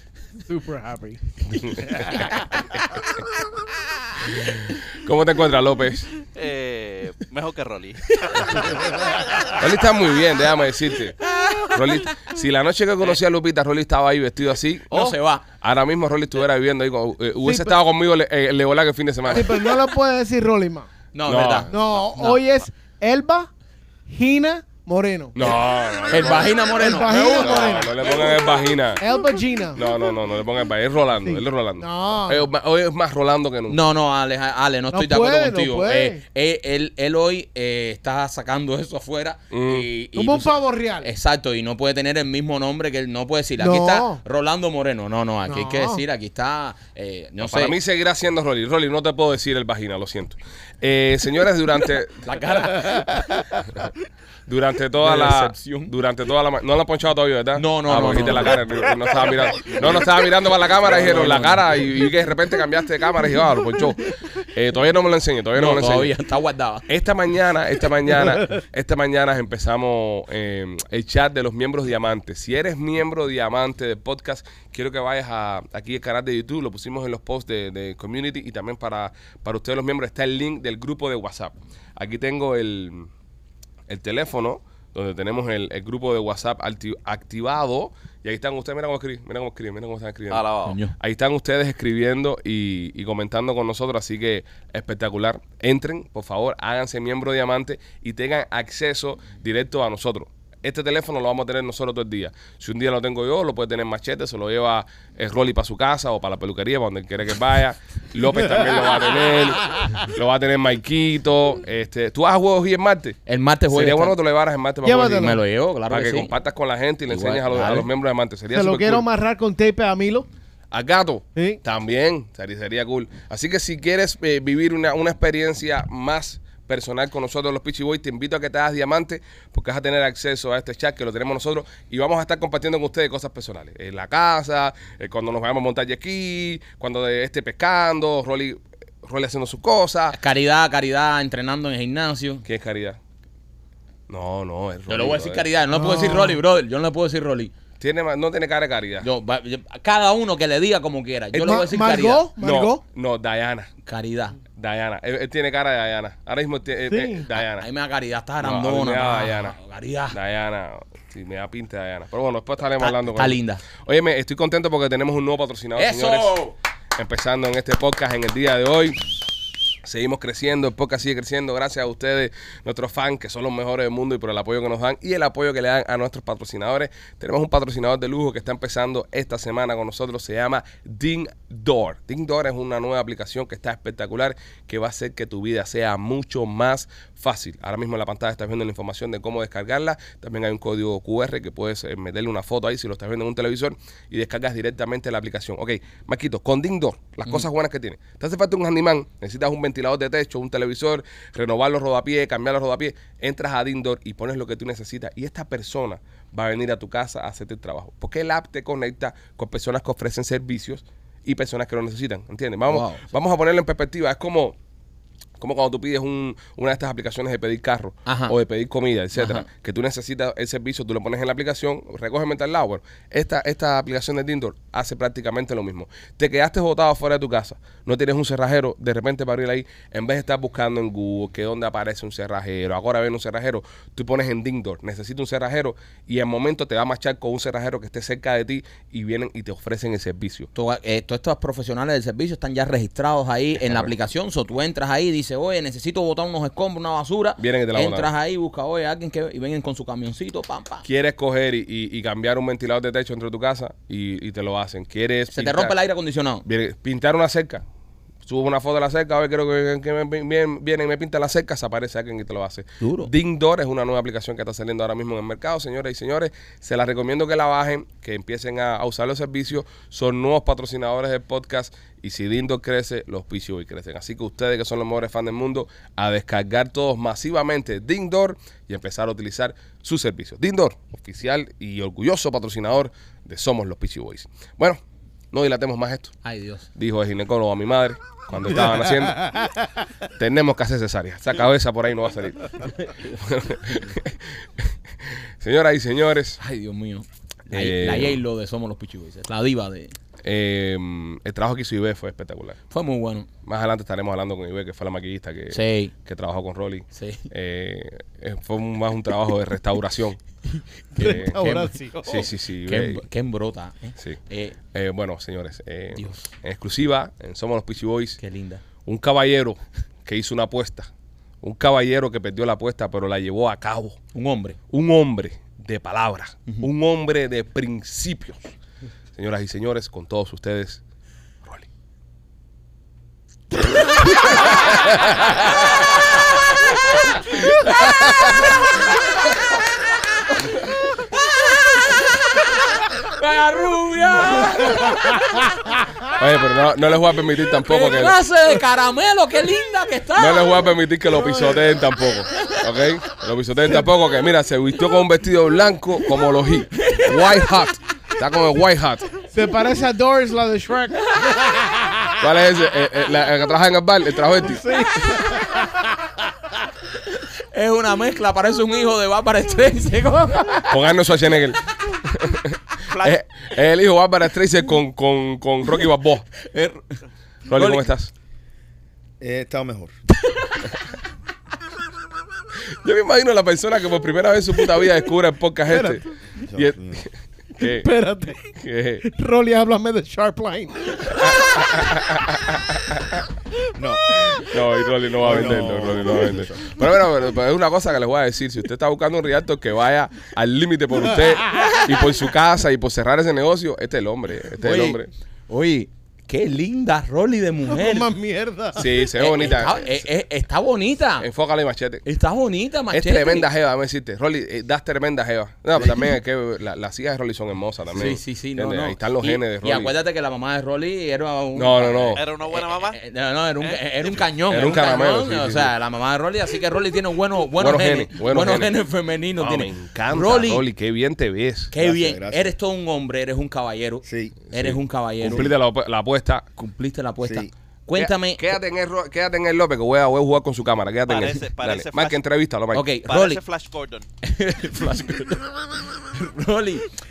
Super happy. ¿Cómo te encuentras, López? Eh, mejor que Rolly. Rolly está muy bien, déjame decirte. Rolly, si la noche que conocí a Lupita, Rolly estaba ahí vestido así, No oh, se va. ahora mismo Rolly estuviera viviendo ahí, con- eh, hubiese Sí, estado conmigo le, eh, Leola que el fin de semana. Sí, pero no lo puede decir Rolly más. No, No. verdad. No, hoy es Elba Gina Moreno. No, no, no. El vagina moreno. El vagina gusta. moreno. No, no le pongan el vagina. Elba Gina. No, no, no, no le pongan el vagina. Es Rolando, Sí. él es Rolando. No. Hoy es más Rolando que nunca. No, no, Ale, Ale, no No estoy de acuerdo puede, no contigo. puede. Eh, eh, él, él hoy eh, está sacando eso afuera. Mm. Y, y Como un tú- pavo real. Exacto, y no puede tener el mismo nombre que él no puede decir. Aquí No. está Rolando Moreno. No, no, aquí hay que No. decir, aquí está, eh, no, Para sé, mí seguirá siendo Rolly. Rolly, no te puedo decir el vagina, lo siento. Eh, señores, durante la cara. durante toda la durante toda la no lo han ponchado todavía, ¿verdad? No, no, ah, no, no. la cara, no, estaba mirando. No, no estaba mirando para la cámara, dijeron la cara y, y que de repente cambiaste de cámara y dije, ah, lo ponchó. Eh, todavía no me lo enseño, todavía no, me lo enseño. todavía está guardada. Esta mañana, esta mañana, esta mañana empezamos eh, el chat de los miembros diamantes. Si eres miembro diamante del podcast, quiero que vayas a aquí al canal de YouTube, lo pusimos en los posts de, de community y también para, para ustedes los miembros está el link del grupo de WhatsApp. Aquí tengo el, el teléfono donde tenemos el, el grupo de WhatsApp acti- activado y ahí están ustedes, mira cómo escriben, mira cómo escriben, mira cómo están escribiendo. Alabado. Ahí están ustedes escribiendo y, y comentando con nosotros, así que espectacular. Entren, por favor, háganse miembro diamante y tengan acceso directo a nosotros. Este teléfono lo vamos a tener nosotros todo el día. Si un día lo tengo yo, lo puede tener Machete, se lo lleva el Rolly para su casa o para la peluquería, para donde quiera que vaya. López también lo va a tener. Lo va a tener Maikito. Este, ¿Tú vas a juegos y el martes? El martes a Sería bueno que tú le llevaras el martes para, juegos Me lo llevo, claro para que, que, sí. compartas con la gente y le Igual, enseñes a los, a los miembros diamantes. Sería Se lo quiero cool. amarrar con tape a Milo. Al gato. Sí. También sería, sería cool. Así que si quieres eh, vivir una, una experiencia más personal con nosotros los Peachy Boys, te invito a que te hagas diamante porque vas a tener acceso a este chat que lo tenemos nosotros y vamos a estar compartiendo con ustedes cosas personales. En la casa, eh, cuando nos vayamos a montar aquí, cuando esté pescando, Rolly, Rolly haciendo sus cosas. Caridad, caridad, entrenando en el gimnasio. ¿Quién es Caridad? No, no, es Rolly. Yo le voy a decir brother. caridad, no le puedo decir Rolly, brother. Yo no le puedo decir Rolly. Tiene, no tiene cara de caridad. Yo, va- yo- cada uno que le diga como quiera. Yo le voy a decir Margot, no, Margot. no, Diana. caridad. Diana. Él, él tiene cara de Diana. Ahora mismo tiene Sí. eh, Diana. Ahí me da caridad, está No, grandona. me da está- Diana. Caridad. Diana. Sí, me da pinta de Diana. Pero bueno, después estaremos Está- hablando con está él. linda. Óyeme, estoy contento porque tenemos un nuevo patrocinador, ¡Eso! señores. Empezando en este podcast en el día de hoy. Seguimos creciendo, el podcast sigue creciendo gracias a ustedes, nuestros fans, que son los mejores del mundo y por el apoyo que nos dan y el apoyo que le dan a nuestros patrocinadores. Tenemos un patrocinador de lujo que está empezando esta semana con nosotros, se llama Ding Door. Ding Door es una nueva aplicación que está espectacular, que va a hacer que tu vida sea mucho más fácil. Ahora mismo en la pantalla estás viendo la información de cómo descargarla. También hay un código QR que puedes eh, meterle una foto ahí si lo estás viendo en un televisor y descargas directamente la aplicación. Ok, Maquito, con Ding Door, las cosas buenas que tiene. Te hace falta un handyman, necesitas un ventilador de techo, un televisor, renovar los rodapiés, cambiar los rodapiés. Entras a Ding Door y pones lo que tú necesitas y esta persona va a venir a tu casa a hacerte el trabajo. Porque el app te conecta con personas que ofrecen servicios y personas que lo necesitan, ¿entiendes? Vamos, Wow. vamos a ponerlo en perspectiva. Es como como cuando tú pides un- una de estas aplicaciones de pedir carro Ajá. o de pedir comida, etcétera, Ajá. que tú necesitas el servicio, tú lo pones en la aplicación, recógeme tal lado. Bueno, esta, esta aplicación de Dindor hace prácticamente lo mismo. Te quedaste botado fuera de tu casa, no tienes un cerrajero, de repente para ir ahí, en vez de estar buscando en Google que dónde aparece un cerrajero, ahora ven un cerrajero, tú pones en Dindor, necesito un cerrajero y en momento te va a marchar con un cerrajero que esté cerca de ti y vienen y te ofrecen el servicio. To- eh, todos estos profesionales del servicio están ya registrados ahí en la aplicación. So, tú entras ahí y dices, oye, necesito botar unos escombros, una basura. Vienen y te la Entras botan. ahí, busca, oye, alguien que. Y vengan con su camioncito, pam, pam. Quieres coger y, y- y cambiar un ventilador de techo dentro de tu casa y, y te lo hacen. Quieres Se te rompe el aire acondicionado. Viene- pintar una cerca. Subo una foto de la cerca, a ver, creo que, que me, viene, viene y me pinta la cerca, se aparece alguien y te lo hace. Duro. Ding Door es una nueva aplicación que está saliendo ahora mismo en el mercado, señoras y señores. Se las recomiendo que la bajen, que empiecen a, a usar los servicios. Son nuevos patrocinadores del podcast y si Ding Door crece, los hoy crecen. Así que ustedes que son los mejores fans del mundo, a descargar todos masivamente Ding Door y empezar a utilizar sus servicios. Ding Door, oficial y orgulloso patrocinador de Somos los Pichi Boys. Bueno, no dilatemos más esto Ay, Dios. dijo el ginecólogo a mi madre cuando estaban haciendo. Tenemos que hacer cesárea. Esa cabeza por ahí no va a salir. Señoras y señores, Ay, Dios mío. La, Eh, la J-Lo de Somos los Pichiboys. La diva de. Eh, el trabajo que hizo Ibe fue espectacular. Fue muy bueno. Más adelante estaremos hablando con Ibe, que fue la maquillista que, Sí. que trabajó con Rolly. Sí. Eh, eh, fue un- más un trabajo de restauración. Que- Restauración. sí, sí, sí. Qué, Ibe- qué embrota. ¿eh? sí. Eh, Eh, bueno, señores, eh, Dios. en exclusiva, en Somos los Pichi Boys, qué linda. un caballero que hizo una apuesta. Un caballero que perdió la apuesta, pero la llevó a cabo. Un hombre. Un hombre de palabra. Un hombre de principios. Señoras y señores, con todos ustedes, Rolly. ¡La rubia! Oye, pero no, no les voy a permitir tampoco ¡Qué que... clase de caramelo! ¡Qué linda que está! No les voy a permitir que lo pisoteen tampoco. ¿Ok? Lo pisoteen tampoco, que mira, se vistió con un vestido blanco como los hit. White hot. Está como el white hot. Se parece a Doris, la de Shrek. ¿Cuál es ese? Eh, eh, la, la que trabaja en el bar, el travesti. Es una mezcla, parece un hijo de Bárbara Streisand. Con Arnold Schwarzenegger. Flash. es, es el hijo de Barbara Streisand con, con, con Rocky Balboa. Rolly, ¿cómo estás? He estado mejor. Yo me imagino la persona que por primera vez en su puta vida descubre el podcast este. Y. ¿Qué? Espérate. ¿Qué? Rolly, háblame de Sharpline. No. No, y Rolly no va a venderlo, Rolly no va a venderlo. Pero bueno, pero, pero es una cosa que les voy a decir. Si usted está buscando un realtor que vaya al límite por usted y por su casa y por cerrar ese negocio, este es el hombre. Este es el hombre. oye, qué linda Rolly de mujer. No más mierda. Sí, se ve Eh, bonita. Está, eh, eh, está bonita. Enfócala y machete. Está bonita, Es machete. tremenda jeva, déjame decirte. Rolly, eh, das tremenda jeva. No, pero también es que la- las hijas de Rolly son hermosas también. Sí, sí, sí. No, no. Ahí están los Y- genes de Y Rolly. acuérdate que la mamá de Rolly era un. No, no, no. ¿Era una buena mamá? Eh, eh, no, no, era un, era un cañón. Era un caramelo, sí, o sí, sea, sí. la mamá de Rolly, así que Rolly tiene buenos, buenos, Buenos genes. genes, buenos genes. genes femeninos. No, tiene. me encanta, Rolly, Rolly. Qué bien te ves. qué Gracias, bien. gracias. Eres todo un hombre, eres un caballero. Sí. Eres un caballero. Cumpliste la, la apuesta. Cumpliste la apuesta. Sí. Cuéntame. Quédate en el, Ro- quédate en el López, que voy a, voy a jugar con su cámara. Quédate en Parece- él. parece Dale. Mike, flash- entrevístalo, Mike. Ok, Parece Rolly. Flash Gordon. Rolly,